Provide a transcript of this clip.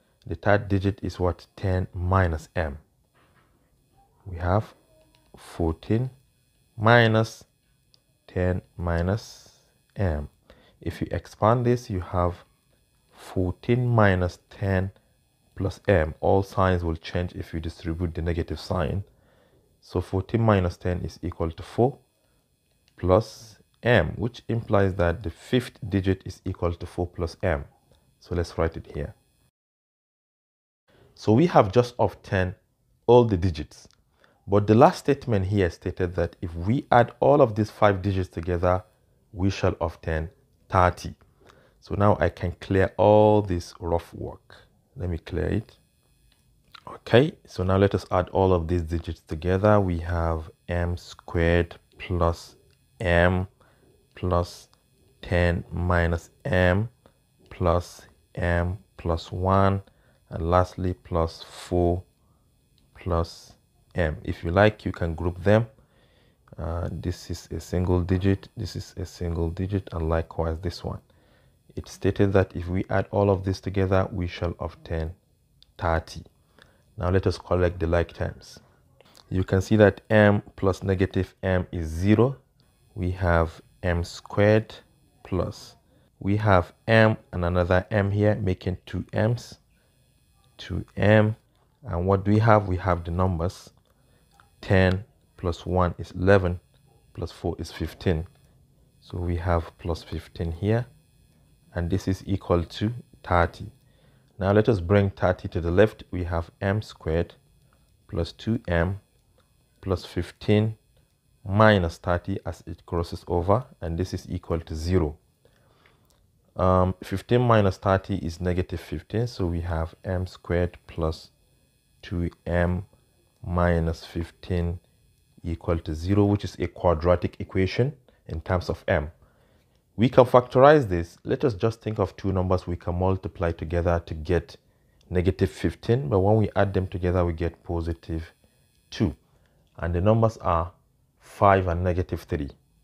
The third digit is what? 10 minus m. We have 14 minus 10 minus m. If you expand this, you have 14 minus 10 plus m. All signs will change if you distribute the negative sign. So 14 minus 10 is equal to 4 plus m, which implies that the fifth digit is equal to 4 plus m. So let's write it here. So we have just obtained all the digits. But the last statement here stated that if we add all of these five digits together, we shall obtain 30. So now I can clear all this rough work. Let me clear it. Okay, so now let us add all of these digits together. We have m squared plus m plus 10 minus m plus m plus 1 and lastly plus 4 plus m. If you like you can group them. Uh, this is a single digit this is a single digit and likewise this one. It stated that if we add all of this together we shall obtain 30 now let us collect the like terms. You can see that m plus negative m is 0 we have m squared plus. We have m and another m here making two m's 2m and what do we have? We have the numbers. 10 plus 1 is 11 plus 4 is 15 so we have plus 15 here. And this is equal to 30 now let us bring 30 to the left. We have m squared plus 2m plus 15 minus 30 as it crosses over and this is equal to 0 um, 15 minus 30 is negative 15 so we have m squared plus 2m minus 15 equal to 0 which is a quadratic equation in terms of m. We can factorize this. Let us just think of two numbers we can multiply together to get negative 15 but when we add them together we get positive 2 and the numbers are 5 and negative 3